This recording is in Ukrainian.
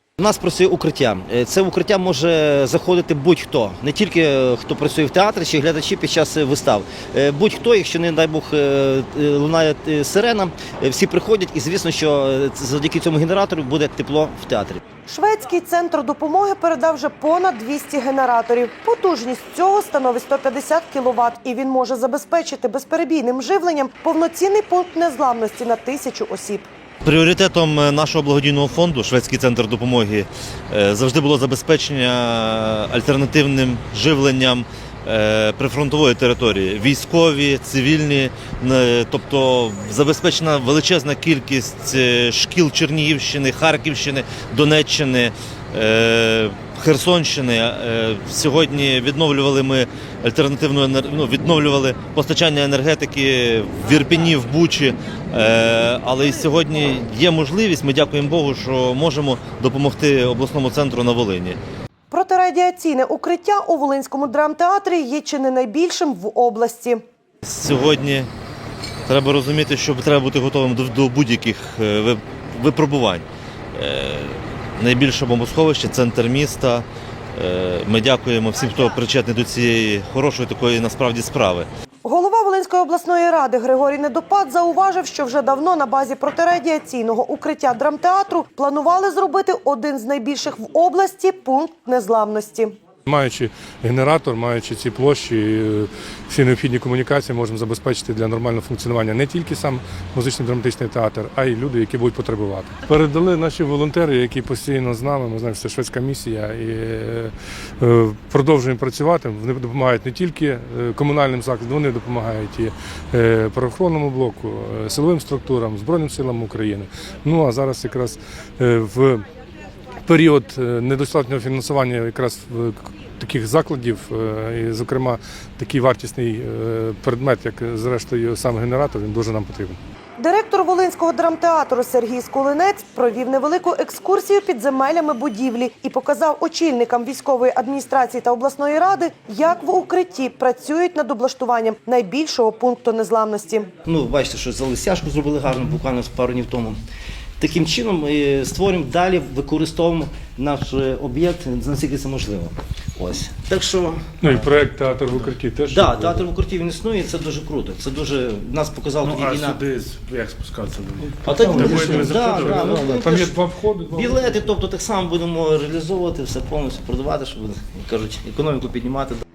У нас працює укриття. Е, Це укриття може заходити будь-хто, не тільки е, хто працює в театрі чи глядачі під час е, вистав. Будь-хто, якщо не дай Бог лунає сирена, всі приходять, і звісно, що завдяки цьому генератору буде тепло в театрі. Шведський центр допомоги передав вже понад 200 генераторів. Потужність цього становить 150 кВт, і він може забезпечити безперебійним живленням повноцінний пункт незламності на тисячу осіб. Пріоритетом е, нашого благодійного фонду Шведський центр допомоги е, завжди було забезпечення альтернативним живленням е, прифронтової території. Військові, цивільні, е, тобто забезпечена величезна кількість е, шкіл Чернігівщини, Харківщини, Донеччини. е, Херсонщини Е, сьогодні відновлювали ми альтернативну ну, відновлювали постачання енергетики в Ірпіні, в Бучі. Е, Але і сьогодні є можливість. Ми дякуємо Богу, що можемо допомогти обласному центру на Волині. Протирадіаційне укриття у Волинському драмтеатрі є чи не найбільшим в області. Сьогодні треба розуміти, що треба бути готовим до, до будь-яких е, випробувань. Е, Найбільше бомбосховище, центр міста. Е, Ми дякуємо всім, хто причетний до цієї хорошої такої насправді справи. Голова обласної ради Григорій Недопад зауважив, що вже давно на базі протирадіаційного укриття драмтеатру планували зробити один з найбільших в області пункт незламності. Маючи генератор, маючи ці площі, е, всі необхідні комунікації, можемо забезпечити для нормального функціонування не тільки сам музичний драматичний театр, а й люди, які будуть потребувати. Передали наші волонтери, які постійно з нами. Ми знаємо, що це шведська місія, і е, е, продовжуємо працювати. Вони допомагають не тільки комунальним закладам, вони допомагають і правоохоронному блоку, силовим структурам, Збройним силам України. Ну а зараз якраз в період е, недостатнього фінансування якраз в таких закладів, е, і, зокрема, такий вартісний е, предмет, як зрештою сам генератор, він дуже нам потрібен. Директор Волинського драмтеатру Сергій Скулинець провів невелику екскурсію підземелями будівлі і показав очільникам військової адміністрації та обласної ради, як в укритті працюють над облаштуванням найбільшого пункту незламності. Ну, бачите, що за лисяшку зробили гарно буквально пару днів тому. Таким чином ми створюємо далі, використовуємо наш е, об'єкт наскільки це можливо. Ось. Так що Ну і проект театр в укритті теж. Да, театр в укритті він існує, це дуже круто. Це дуже нас показав Ну, тоді а на сюди як спускатися а так буде, ми да, да, ну, Там є два входи. два білети, тобто так само будемо реалізовувати все повністю продавати, щоб кажуть, економіку піднімати.